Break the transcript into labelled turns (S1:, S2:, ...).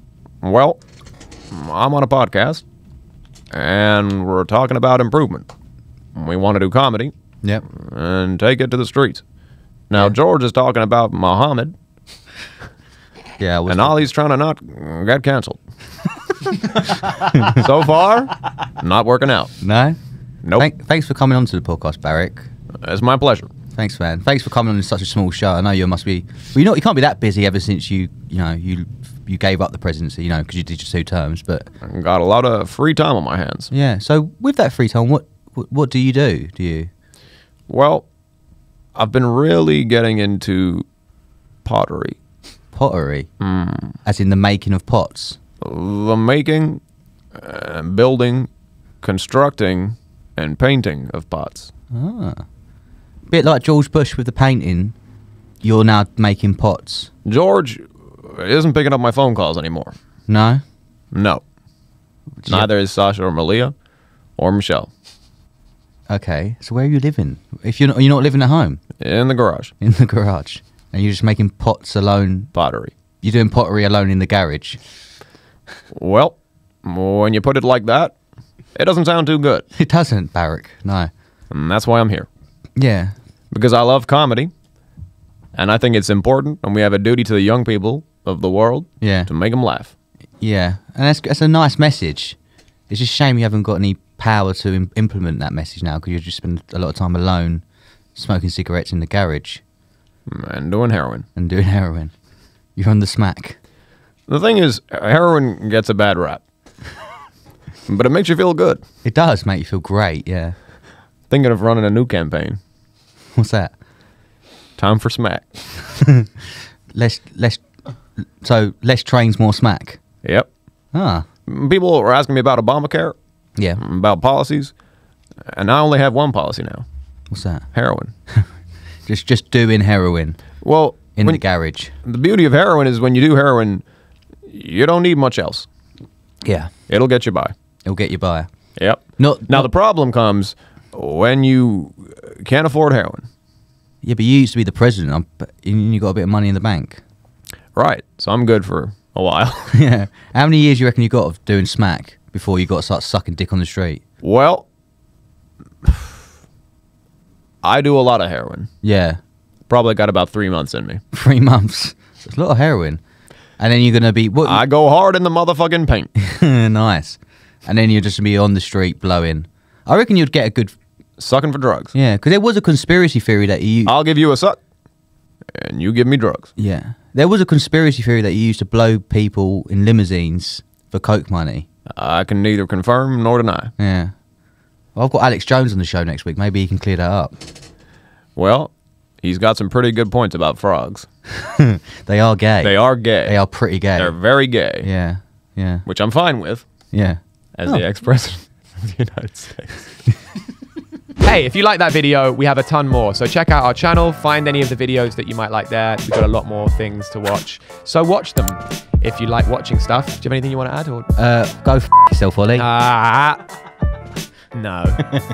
S1: Well, I'm on a podcast, and we're talking about improvement. We want to do comedy
S2: Yep.
S1: and take it to the streets. Now, George is talking about Muhammad,
S2: Yeah.
S1: And Ollie's trying to not get canceled. so far, not working out.
S2: no.
S1: Nope.
S2: Thank, thanks for coming on to the podcast, Barack.
S1: it's my pleasure.
S2: Thanks, man. Thanks for coming on such a small show. I know you must be. Well, you know, you can't be that busy ever since you, you know, you you gave up the presidency, you know, because you did your two terms. But
S1: Got a lot of free time on my hands.
S2: yeah. So with that free time, what what, do you do? Do you?
S1: Well, I've been really getting into pottery.
S2: pottery,
S1: Hmm.
S2: as in the making of pots.
S1: The making, uh, building, constructing, and painting of pots.
S2: Ah. Bit like George Bush with the painting, you're now making pots.
S1: George isn't picking up my phone calls anymore.
S2: No?
S1: No. Neither is Sasha or Malia or Michelle.
S2: Okay. So where are you living? If you're not, you're not living at home,
S1: In the garage.
S2: in the garage, and you're just making pots alone.
S1: Pottery.
S2: You're doing pottery alone in the garage.
S1: Well, when you put it like that, it doesn't sound too good.
S2: It doesn't, Barack. No.
S1: And that's why I'm here.
S2: Yeah.
S1: Because I love comedy. And I think it's important, and we have a duty to the young people of the world
S2: Yeah.
S1: to make them laugh.
S2: Yeah. And that's that's a nice message. It's just a shame you haven't got any power to Im- implement that message now because you just spend a lot of time alone, smoking cigarettes in the garage mm,
S1: And doing heroin.
S2: and doing heroin. You're on the smack.
S1: The thing is, heroin gets a bad rap. but it makes you feel good.
S2: It does make you feel great. Yeah.
S1: Thinking of running a new campaign.
S2: What's that?
S1: Time for smack.
S2: Less, less. So less trains, more smack.
S1: Yep.
S2: Ah,
S1: People were asking me about Obamacare,
S2: yeah.
S1: about policies, and I only have one policy now
S2: What's that?
S1: heroin.
S2: Just, just doing heroin
S1: Well,
S2: in the garage.
S1: the beauty of heroin is when you do heroin, you don't need much else.
S2: Yeah,
S1: It'll get you by.
S2: it'll get you by.
S1: Yep.
S2: No,
S1: Now,
S2: not-
S1: the problem comes when you can't afford heroin.
S2: Yeah, but you used to be the president. I'm, you got a bit of money in the bank.
S1: Right. So I'm good for a while.
S2: yeah. How many years you reckon you got of doing smack before you got to start sucking dick on the street?
S1: well, I do a lot of heroin.
S2: Yeah,
S1: Probably got about three months in me.
S2: three months. That's a lot of heroin. And then you're gonna be what?
S1: I go hard in the motherfucking paint.
S2: nice. And then you're just gonna be on the street blowing. I reckon you'd get a good.
S1: Sucking for drugs.
S2: Yeah, because there was a conspiracy theory that you.
S1: I'll give you a suck, and you give me drugs.
S2: Yeah. There was a conspiracy theory that you used to blow people in limousines for coke money.
S1: I can neither confirm nor deny.
S2: Yeah. Well, I've got Alex Jones on the show next week. Maybe he can clear that up.
S1: Well, he's got some pretty good points about frogs.
S2: They are gay.
S1: They are gay.
S2: They are pretty gay.
S1: They're very gay,
S2: yeah. Yeah.
S1: which I'm fine with
S2: Yeah.
S1: as
S2: Oh.
S1: the ex-president of the United States.
S3: Hey, if you like that video, we have a ton more. So check out our channel, find any of the videos that you might like there. We've got a lot more things to watch. So watch them if you like watching stuff. Do you have anything you want to add? Or
S2: Uh, go f yourself, Ollie.
S3: ah, no.